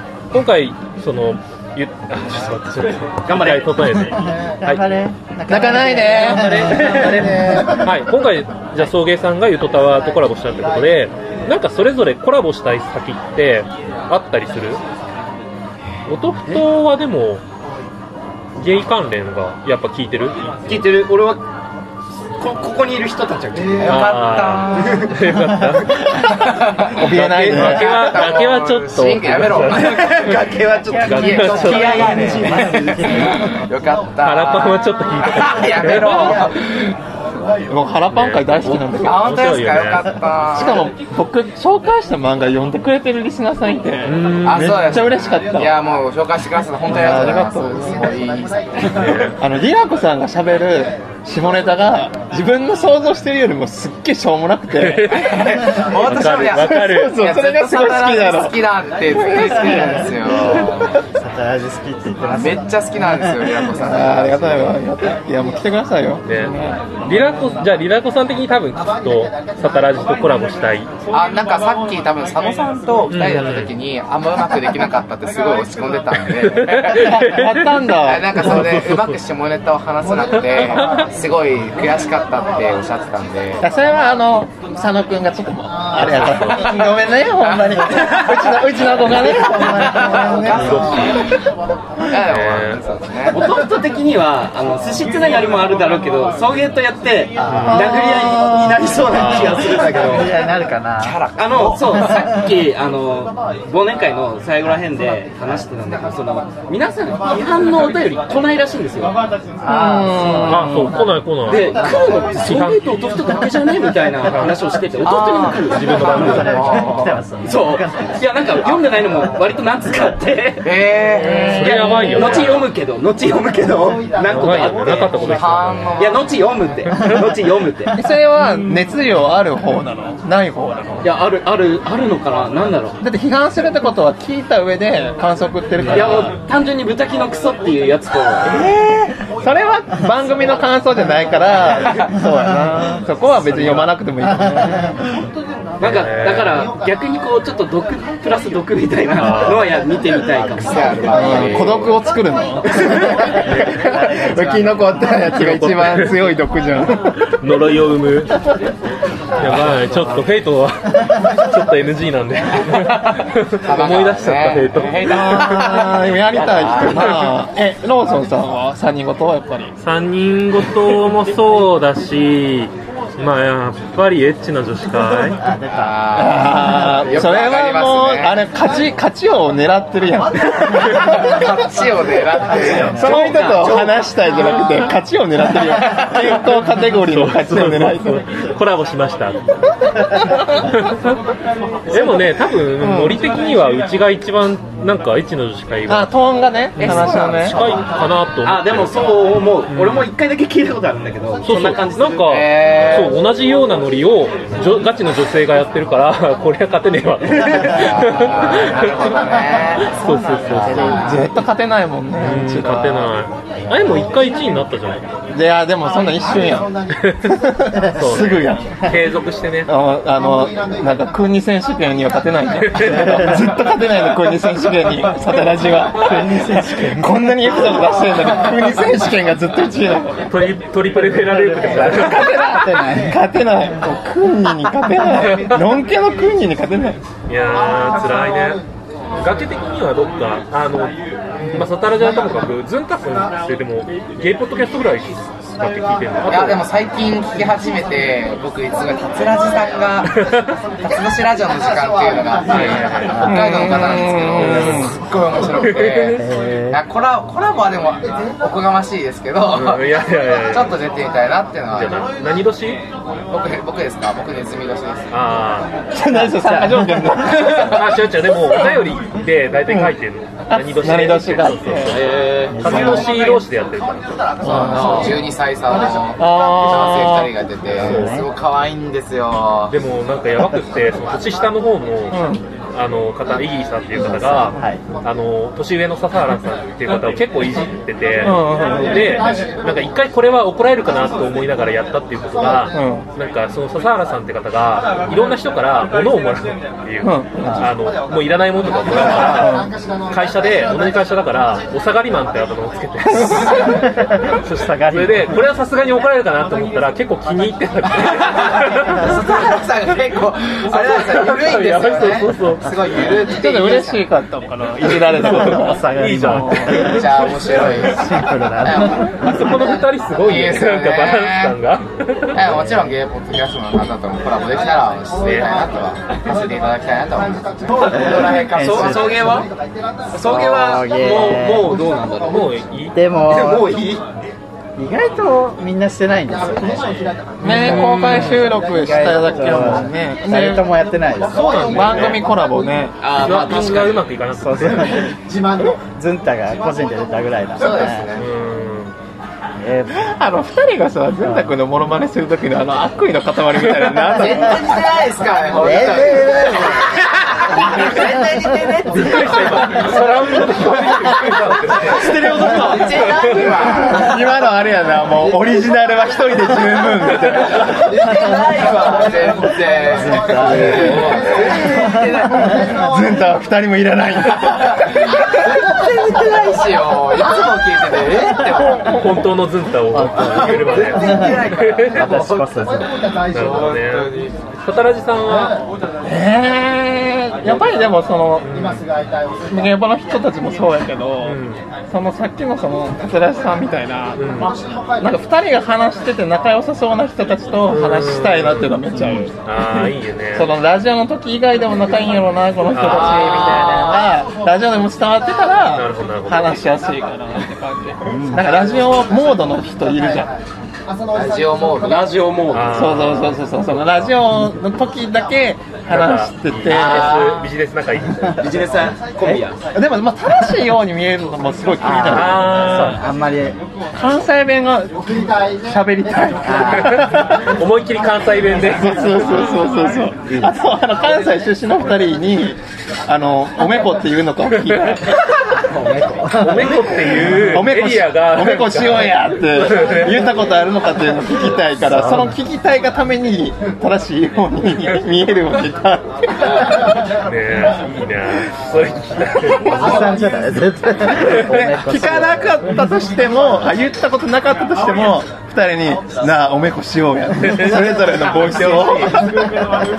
今回そのゆ あちょっと待ってちょっと頑張れ答えて 頑張れ泣かないではい今回じゃあ送迎さんがゆとたわとコラボしたってことでなんかそれぞれコラボしたい先ってあったりする音ふとはでもゲイ関連がやっぱ聞い てる 聞いてる俺はこここにいる人たちが聞いてるよかった。よかった。怯えないで。崖は、崖はちょっと。シンクやめろ 崖はちょっと崖はちょっと。やいやねよかった腹パンはちょっと引いたやめろあ僕、腹パン会大好きなんだけど。本当ですかよかしっかも、僕、紹介した漫画読んでくれてるリスナーさんいて、んたあめっそうですちゃ嬉しかっいた。やもう紹介してくださって本当にありがとうございますもういいあの、りなこさんが喋る下ネタが自分の想像してるよりもすっげえしょうもなくて 私もいやわかるそうそうそれがすごい好きなの好きだ って好きなんですよサタラジ好きって言ってますめっちゃ好きなんですよリラコさあんーありがたいわありがたいいやもう来てくださいよね、リラコじゃあリラコさん的に多分きっとサタラジとコラボしたいあなんかさっき多分佐野さんと2人でやった時にあんまうまくできなかったってすごい落ち込んでたん でやったんだあなんかそれでうまく下ネタを話せなく てすごい悔しかったっておっしゃってたんでいやそれはあの佐野くんがちょっともうあれやからごめんねほんまにうちのうちの子 がねほんまにごめんねいやでもそうですね弟的にはあの寿司つながりもあるだろうけど送迎とやって殴り合いになりそうな気がするんだけどいやなるかなあのそうさっきあの忘年会の最後らへんで話してたんだけどその皆さん批判のお便り来ないらしいんですよあそう来ない来ないで来るのって送迎と弟だけじゃねみたいな話をしてて弟にも来る自分の番それ来てますそういやなんか読んでないのも割と何つかあってえそれやばいよね後読むけど後読むけど何個怖いかよねなあかったこっとでーすよ反ね応ていや後読むって 後読むってそれは熱量ある方なのない方なのいやあるあるあるのかななんだろうだって批判するってことは聞いた上で感想送ってるかいやらもう単純に豚キのクソっていうやつとそれは番組の感想じゃないからそうやなそこは別に読まなくてもいいと思う なんかだから逆にこうちょっと毒プラス毒みたいなのはや見てみたいかも うん孤 独を作るのキノコってやつが一番強い毒 じゃん呪いを生むやばいちょっとフェイトは ちょっと NG なんで思い出しちゃったフェイトヘイトあーやりたい人な えローソンさんは3人ごとはやっぱり三人ごともそうだしまあやっぱりエッチな女子会あーよくそわれかりはもう、ますねあれ勝ち勝ちを狙ってるや ん勝ちを狙ってその人と話したいじゃなくて勝ちを狙ってるやん健康カテゴリーの勝ちを狙いたいコラボしましたでもね多分ノリ的にはうちが一番なんかエッチな女子会あがトーンがね話のね近いかなと思ってあでもそう思う、俺も一回だけ聞いたことあるんだけどそうそうそんな感じなんか、へーそう同じようなノリをじょガチの女性がやってるから これは勝てねえわと思ってなるほどねそうそうそうそう絶対勝てないもんねうんうち勝てないあれも一回一位になったじゃないいやでもそんな一瞬やんそうすぐやん継続してねああのなんか国選手権には勝てないねずっと勝てないの国選手権にサタラジはこんなにエピソード出してるのに国選手権がずっと1位なのトリトリプルフェラループで勝てない勝てない勝てないに勝てないのんけのクンニに勝てないいやー辛いね崖的にはどっかあのまあサタラジャーともかくズンタ君ってでもゲイポッドキャストぐらいだって聞いてるのいやであも最近聞き始めて僕いつも辰ラジさんが辰年ラジオの時間っていうのがあって北海道の方なんですけどすっごい面白くていやコラコラボはでもおこがましいですけどうんいやいやいやいやちょっと出てみたいなっていうのとじゃはない何年僕僕ですか僕ネズミ年ですあーじゃあ何それ参加条件だあ違う違うでもお便りで大体書いてるの何年何年かそうそうそう風年同士でやってるから12歳差のあ男性2人が出てすごい可愛いんですよでもなんかやばくってその年下の方の、あの方イギーさんっていう方が、はいあの年上の笹原さんっていう方を結構いじってて、んうんうんでなんか一回これは怒られるかなと思いながらやったっていうことが、なんかその笹原さんって方がいろんな人から物をもらうっていう、うんあのもういらないものとかもらうから、会社で同じ会社だからお下がりマンって頭をつけ てそしてそれでこれはさすがに怒られるかなと思ったら結構気に入ってたみた い笹で原さんが結構あれなんですよ緩いんですよねそうそうそうすごい緩くてちょっと嬉しかったのかないじられたことがいいじゃんめっちゃ面白いシンプルだあそこの二人すごいいいね、ですよなねんかバランス感が。えもちろんゲイポッドキャストの方ともコラボできたらしていたいなとはさせていただきたいなとは思います送送迎は送迎送迎はもうもうどうなんだろうもういいでももういい意外とみんなしてないんですよねね公開収録しただけだもんね誰ともやってないですそうなん番組コラボねあまあ、確がうまくいかなくて。自慢のズンタが個人で出たぐらいだそうですねうーんえあの二人がさ善太君のモノマネする時のあの悪意の塊みたいなのなんだ全ろう然似てないですからね、本全然当に。絶対似てねって。ステレオだった違うわ。今のあれやなもうオリジナルは一人で十分みたいな似てないわ、全然。善太は二人もいらない全然似てないしよ。いつも聞いてて、えって思って。本当のズンタを作ればね。全然似てないから。私こそなるほどね。サタラジさんは、えー、やっぱりでもその現場の人たちもそうやけど、ん そのさっきのその桂さんみたいな、んなんか2人が話してて仲良さそうな人たちと話したいなっていうのはめっちゃある、ああ、いいよね。 そのラジオの時以外でも仲いいんやろうなこの人たちみたいなのがラジオでも伝わってたなるほどなるらほど話しやすいかなって感じ、なんかラジオモードの人いるじゃんラジオモード。ラジオモーあーそうそうそうそうそうそのラジオの時だけ話しててビジネス、ビジネス仲いいみたいな。ドビジネスコンビやでも、まあ、正しいように見えるのもすごい気になああんまりる。関西弁が喋りたい。あ、思いっきり関西弁で。そうそうそうそうそうそう。あと、あの、関西出身の二人に、あの、おめこっていうのかを聞いた。おめこっていうおめこエしリアがおめこしよう やって言ったことあるのかっていうのを聞きたいからその聞きたいがために正しいように見えるわけだねえ、いいな。それ聞きおじさんじゃない絶対で聞かなかったとしてもあ言ったことなかったとしても2人に「なあおめこしようや」それぞれのボイスを